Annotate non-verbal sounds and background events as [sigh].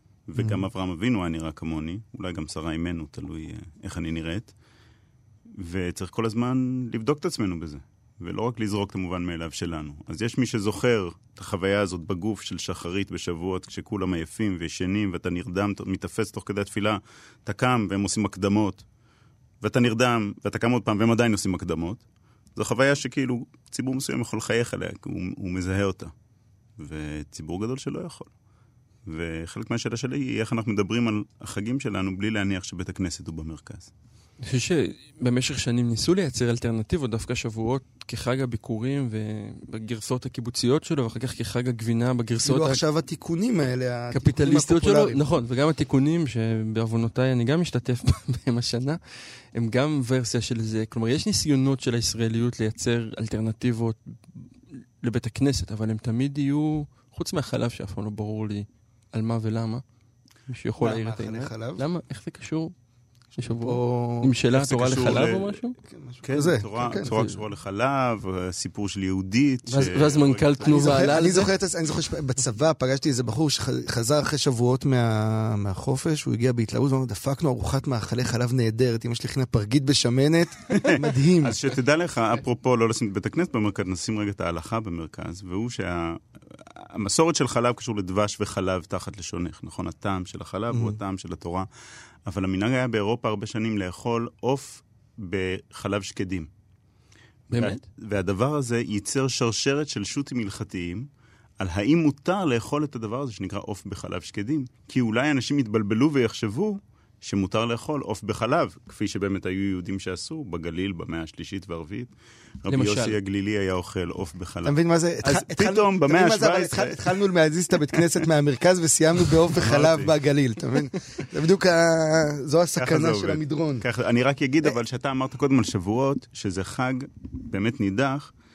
וגם אברהם אבינו היה נראה כמוני, אולי גם שרה אימנו, תלוי אה, איך אני נראית. וצריך כל הזמן לבדוק את עצמנו בזה, ולא רק לזרוק את המובן מאליו שלנו. אז יש מי שזוכר את החוויה הזאת בגוף של שחרית בשבועות, כשכולם עייפים וישנים, ואתה נרדם, מתאפס תוך כדי התפילה, אתה קם והם עושים הקדמות, ואתה נרדם, ואתה קם עוד פעם, והם עדיין עושים הקדמות. זו חוויה שכאילו ציבור מסוים יכול לחייך עליה, כי הוא, הוא מזהה אותה. וציבור גדול שלא יכול. וחלק מהשאלה שלי היא איך אנחנו מדברים על החגים שלנו בלי להניח שבית הכנסת הוא במרכז. אני חושב שבמשך שנים ניסו לייצר אלטרנטיבות, דווקא שבועות כחג הביקורים ובגרסאות הקיבוציות שלו, ואחר כך כחג הגבינה בגרסאות כאילו עכשיו התיקונים האלה, התיקונים הקפיטליסטיות שלו, הפופולריים. נכון, וגם התיקונים שבעוונותיי אני גם משתתף [laughs] בהם השנה, הם גם ורסיה של זה, כלומר יש ניסיונות של הישראליות לייצר אלטרנטיבות לבית הכנסת, אבל הם תמיד יהיו, חוץ מהחלב שאף פעם לא ברור לי על מה ולמה, מישהו יכול להעיר את העניין. למה? איך זה קשור? לשבוע? או... עם שאלה קשור לחלב ל- או משהו? כן, משהו כן. צורה, כן, קשורה לחלב, סיפור של יהודית. ואז- ש- ואז מנכ"ל תנובה עלה על אני זה? אני זוכר שבצבא פגשתי איזה בחור שחזר אחרי שבועות מה- מהחופש, הוא הגיע בהתלהבות, ואמר, דפקנו ארוחת מאכלי חלב נהדרת, אמא שלי הכינה פרגית בשמנת, [laughs] מדהים. אז שתדע לך, אפרופו לא לשים את בית הכנסת במרכז, נשים רגע את ההלכה במרכז, והוא שהמסורת של חלב קשור לדבש וחלב תחת לשונך, נכון? הטעם של החלב הוא הטעם של התורה, אבל המנהג היה באירופה הרבה שנים לאכול עוף בחלב שקדים. באמת? וה- והדבר הזה ייצר שרשרת של שו"תים הלכתיים על האם מותר לאכול את הדבר הזה שנקרא עוף בחלב שקדים. כי אולי אנשים יתבלבלו ויחשבו שמותר לאכול עוף בחלב, כפי שבאמת היו יהודים שעשו בגליל במאה השלישית והרביעית. רבי למשל. יוסי הגלילי היה אוכל עוף בחלב. אתה מבין מה זה? אז פתאום במאה מבין מה זה? אבל ה-17 התחל- התחלנו להזיז את הבית כנסת מהמרכז וסיימנו בעוף אמרתי. בגליל, אתה מבין? זה בדיוק, ה- זו הסכנה של. המדרון. אני רק אגיד אבל שאתה אמרת קודם על שבועות, שזה חג באמת נידח,